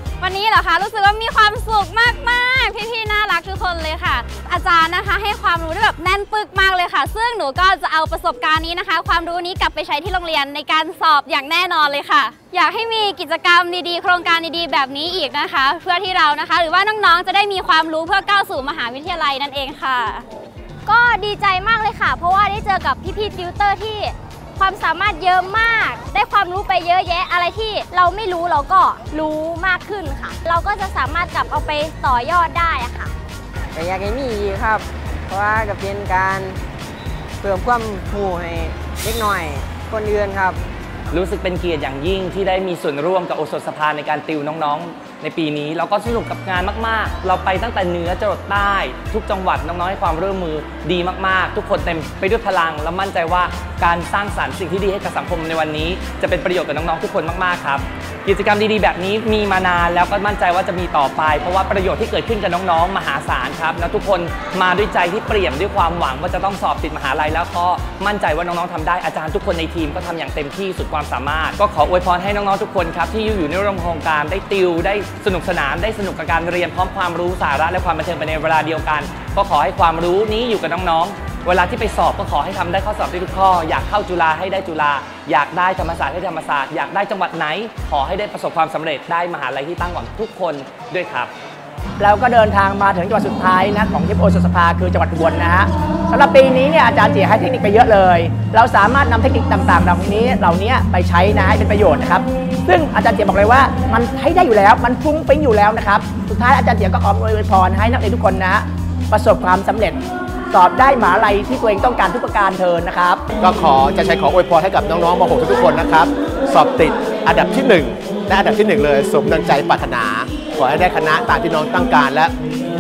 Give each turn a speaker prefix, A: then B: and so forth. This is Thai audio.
A: วันนี้เหรอคะรู้สึกว่ามีความสุขมากๆ พี่ๆน่ารักทุกคนเลยค่ะ อาจารย์นะคะให้ความรู้ได้แบบแน่นปึกมากเลยค่ะ ซึ่งหนูก็จะเอาประสบการณ์นี้นะคะ ความรู้นี้กลับไปใช้ที่โรงเรียนในการสอบอย่างแน่นอนเลยค่ะ อยากให้มีกิจกรรมดีๆ โครงการดีๆ แบบนี้อีกนะคะ เพื่อที่เรานะคะ หรือว่าน้องๆจะได้มีความรู้เพื่อก้าวสู่มหาวิทยาลัยนั่นเองค่ะ
B: ก็ดีใจมากเลยค่ะ เพราะว่าได้เจอกับพี่ๆติวเตอร์ที่ ความสามารถเยอะมาก ได้ความรู้ไปเยอะแยะอะไรที่เราไม่รู้เราก็รู้มากขึ้นค่ะ เราก็จะสามารถกลับเอาไปต่อยอดได้อะค่ะ
C: ก็อยากให้มีอีกครับ เพราะว่าก็เป็นการเพิ่มความหูให้เล็กหน่อย คนอื่นครับ
D: รู้สึกเป็นเกียรติอย่างยิ่งที่ได้มีส่วนร่วมกับโอสถสภาในการติวน้องๆ ในปีนี้เราก็สนุกกับงานมาก ๆ เราไปตั้งแต่เหนือจรดใต้ ทุกจังหวัดน้องๆให้ความร่วมมือดีมาก ๆ ทุกคนเต็มไปด้วยพลัง และมั่นใจว่าการสร้างสรรค์สิ่งที่ดีให้กับสังคมในวันนี้ จะเป็นประโยชน์กับน้อง ๆ ทุกคนมาก ๆ ครับ กิจกรรมดี ๆ แบบนี้มีมานานแล้วก็มั่นใจว่าจะมีต่อไป เพราะว่าประโยชน์ที่เกิดขึ้นกับน้อง ๆ มหาศาลครับ แล้วทุกคนมาด้วยใจที่เปี่ยมด้วยความหวังว่าจะต้องสอบติดมหาลัยแล้วก็มั่นใจว่าน้อง ๆทำได้ อาจารย์ทุกคนในทีมก็ทำอย่างเต็มที่สุดความสามารถ ก็ขออวยพรให้น้อง ๆ ทุกคนครับที่อยู่ในร่วมโครงการได้ติวได้สนุกสนานได้สนุกกับการเรียนพร้อมความรู้สาระและความบันเทิงไปในเวลาเดียวกัน ก็ขอให้ความรู้นี้อยู่กับน้องๆ เวลาที่ไปสอบก็ขอให้ทำได้ข้อสอบได้ทุกข้อ อยากเข้าจุฬาให้ได้จุฬาอยากได้ธรรมศาสตร์ให้ธรรมศาสตร์อยากได้จังหวัดไหน ขอให้ได้ประสบความสำเร็จได้มหาลัยที่ตั้งหวังทุกคนด้วยครับ
E: เราก็เดินทางมาถึงจังหวัดสุดท้ายนะของทิพโอสถสภาคือจังหวัดอุบลนะฮะ สำหรับปีนี้เนี่ยอาจารย์เจียให้เทคนิคไปเยอะเลย เราสามารถนำเทคนิคต่างๆ เหล่านี้เหล่านี้ไปใช้นะให้เป็นประโยชน์นะครับ ซึ่งอาจารย์เจียบอกเลยว่ามันใช้ได้อยู่แล้วมันฟุ้งฟิ้งอยู่แล้วนะครับ สุดท้ายอาจารย์เจียก็ขออวยพรให้นักเรียนทุกคนนะ ประสบความสำเร็จสอบได้หมาลัยที่ตัวเองต้องการทุกประการเทินนะครับ
F: ก็ขอจะใช้ขออวยพรให้กับน้องๆม .6 ทุกๆคนนะครับ สอบติดอันดับที่ 1 และอันดับที่ 1 เลยสมดังใจปรารถนา ขอให้ได้คณะตามที่น้องตั้งการและ